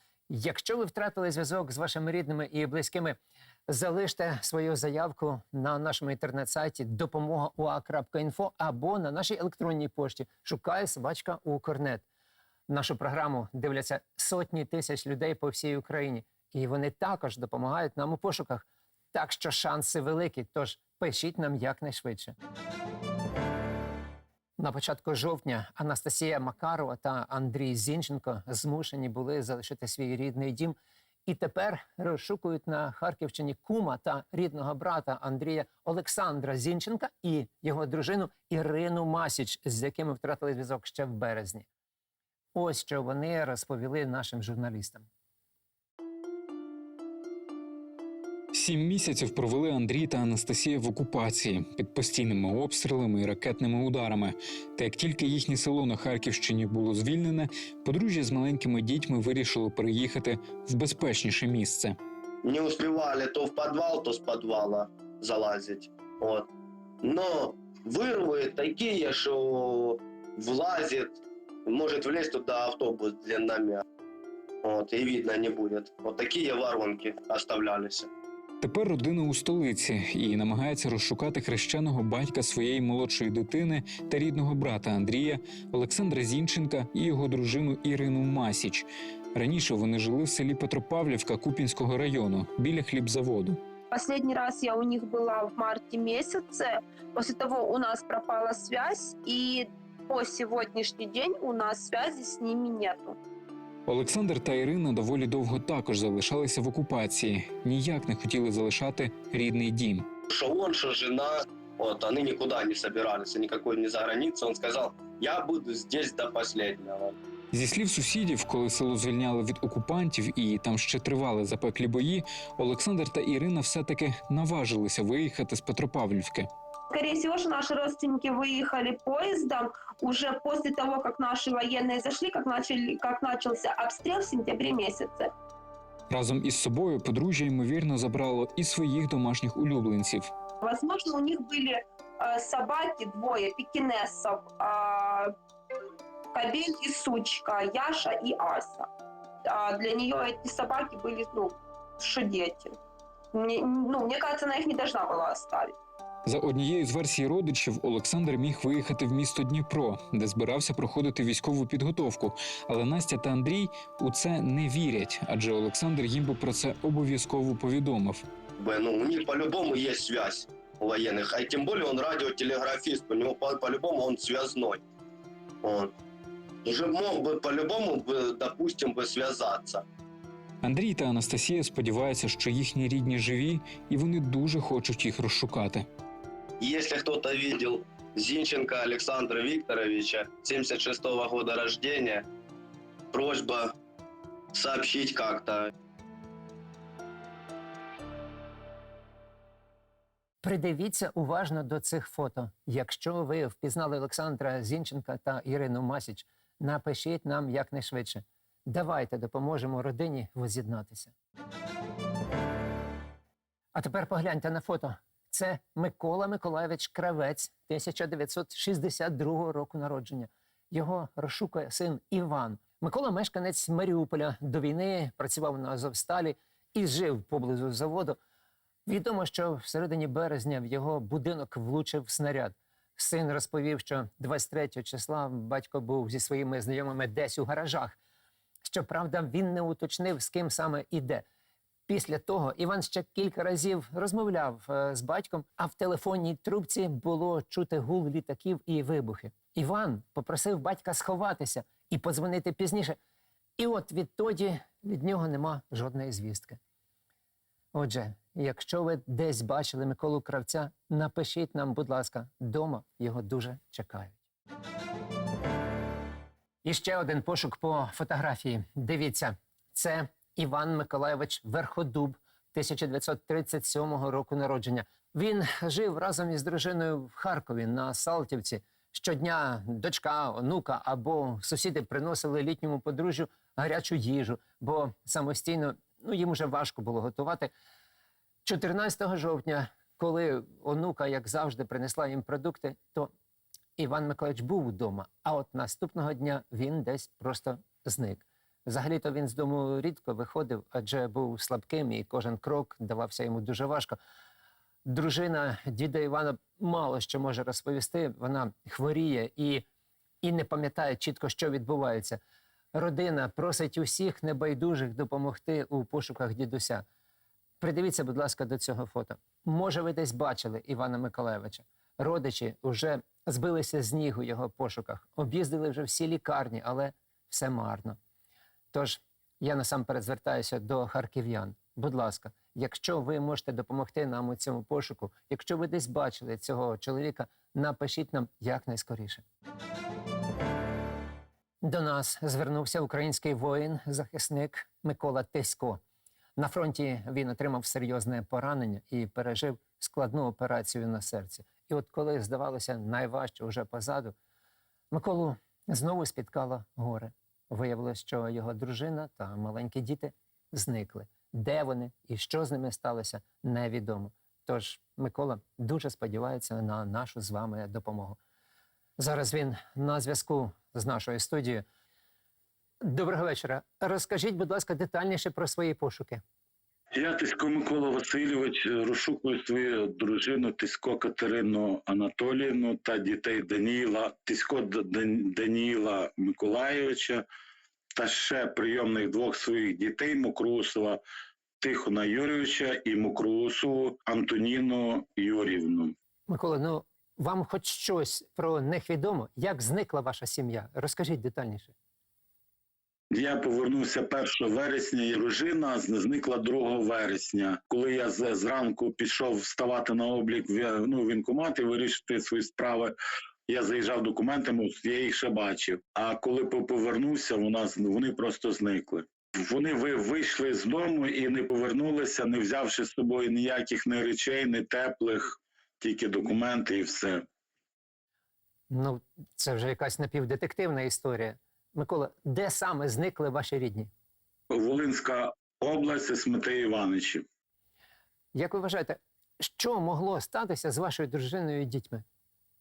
Якщо ви втратили зв'язок з вашими рідними і близькими, залиште свою заявку на нашому інтернет-сайті допомога або на нашій електронній пошті Шукаю собачка Укрнет. Нашу програму дивляться сотні тисяч людей по всій Україні, і вони також допомагають нам у пошуках. Так що шанси великі. Тож пишіть нам якнайшвидше. На початку жовтня Анастасія Макарова та Андрій Зінченко змушені були залишити свій рідний дім і тепер розшукують на Харківщині кума та рідного брата Андрія Олександра Зінченка і його дружину Ірину Масіч, з якими втратили зв'язок ще в березні. Ось що вони розповіли нашим журналістам. Сім місяців провели Андрій та Анастасія в окупації під постійними обстрілами і ракетними ударами. Та як тільки їхнє село на Харківщині було звільнене, подружжя з маленькими дітьми вирішило переїхати в безпечніше місце. не успевали то в подвал, то с подвала залазить. Вот. Но вырвы такие, что влазит, может влезть туда автобус длинномер. Вот, и видно не будет. Вот такие воронки оставлялись. Тепер родина у столиці і намагається розшукати хрещеного батька своєї молодшої дитини та рідного брата Андрія Олександра Зінченка і його дружину Ірину Масіч. Раніше вони жили в селі Петропавлівка Купінського району біля хлібзаводу. Последний раз я у них была в марте месяце. После того у нас пропала связь, и по сегодняшний день у нас связи с ними нету. Олександр та Ірина доволі довго також залишалися в окупації, ніяк не хотіли залишати рідний дім. Что он, что жена, вот, они никуда не собирались, никакой не за границей. Он сказал, я буду здесь до последнего. Зі слів сусідів, коли село звільняли від окупантів і там ще тривали запеклі бої, Олександр та Ірина все-таки наважилися виїхати з Петропавлівки. скорее всего, что наши родственники выехали поездом уже после того, как наши военные зашли, как, начали, как начался обстрел в сентябре месяце. Разом із собою подружжя ймовірно забрало і своїх домашніх улюбленців. Возможно, у них были а, собаки двое, пекинесов, э, кобель и сучка, Яша и Аса. А, для нее эти собаки были, ну, что дети. Ну, мне кажется, она их не должна была оставить. За однією з версій родичів, Олександр міг виїхати в місто Дніпро, де збирався проходити військову підготовку. Але Настя та Андрій у це не вірять, адже Олександр їм би про це обов'язково повідомив. Ну, у них по-любому є зв'язь у воєнних, а тим більше він радіотелеграфіст, у нього по-любому він зв'язний. Он вже мог би по-любому, допустим, би зв'язатися. Андрій та Анастасія сподіваються, що їхні рідні живі, і вони дуже хочуть їх розшукати. Если кто-то видел Зинченко Александра Викторовича, 76 года рождения, просьба сообщить как-то. Придивіться уважно до цих фото. Якщо ви впізнали Олександра Зінченка та Ірину Масіч, напишіть нам якнайшвидше. Давайте допоможемо родині воз'єднатися. А тепер погляньте на фото. Це Микола Миколаєвич Кравець 1962 року народження. Його розшукує син Іван. Микола мешканець Маріуполя до війни працював на Азовсталі і жив поблизу заводу. Відомо, що в середині березня в його будинок влучив снаряд. Син розповів, що 23 числа батько був зі своїми знайомими десь у гаражах. Щоправда, він не уточнив, з ким саме іде. Після того Іван ще кілька разів розмовляв е, з батьком, а в телефонній трубці було чути гул літаків і вибухи. Іван попросив батька сховатися і подзвонити пізніше. І от відтоді від нього нема жодної звістки. Отже, якщо ви десь бачили Миколу Кравця, напишіть нам, будь ласка, дома його дуже чекають. І ще один пошук по фотографії. Дивіться, це Іван Миколайович Верходуб 1937 року народження. Він жив разом із дружиною в Харкові на Салтівці. Щодня дочка, онука або сусіди приносили літньому подружжю гарячу їжу, бо самостійно ну, їм уже важко було готувати. 14 жовтня, коли онука, як завжди, принесла їм продукти, то Іван Миколаївич був вдома, а от наступного дня він десь просто зник. Взагалі-то він з дому рідко виходив, адже був слабким і кожен крок давався йому дуже важко. Дружина діда Івана мало що може розповісти. Вона хворіє і, і не пам'ятає чітко, що відбувається. Родина просить усіх небайдужих допомогти у пошуках дідуся. Придивіться, будь ласка, до цього фото. Може, ви десь бачили Івана Миколаєвича. Родичі вже збилися з ніг у його пошуках, об'їздили вже всі лікарні, але все марно. Тож я насамперед звертаюся до харків'ян. Будь ласка, якщо ви можете допомогти нам у цьому пошуку, якщо ви десь бачили цього чоловіка, напишіть нам якнайскоріше. До нас звернувся український воїн, захисник Микола Тесько. На фронті він отримав серйозне поранення і пережив складну операцію на серці. І от коли здавалося найважче вже позаду, Миколу знову спіткало горе. Виявилось, що його дружина та маленькі діти зникли. Де вони і що з ними сталося, невідомо. Тож Микола дуже сподівається на нашу з вами допомогу. Зараз він на зв'язку з нашою студією. Доброго вечора. Розкажіть, будь ласка, детальніше про свої пошуки. Я Тисько Микола Васильович розшукую свою дружину Тисько Катерину Анатоліївну та дітей Даніїла, Тисько Даніїла Миколайовича та ще прийомних двох своїх дітей Мокрусова Тихона Юрійовича і Мокрусову Антоніну Юрівну. Микола, ну вам хоч щось про них відомо? Як зникла ваша сім'я? Розкажіть детальніше. Я повернувся 1 вересня, і дружина зникла 2 вересня. Коли я зранку пішов вставати на облік в ну, вінкомат і вирішити свої справи, я заїжджав документами, я їх ще бачив. А коли повернувся, вона вони просто зникли. Вони вийшли з дому і не повернулися, не взявши з собою ніяких ні речей, ні теплих, тільки документи і все. Ну, це вже якась напівдетективна історія. Микола, де саме зникли ваші рідні? Волинська область, Сметей Івановичів. Як ви вважаєте, що могло статися з вашою дружиною і дітьми?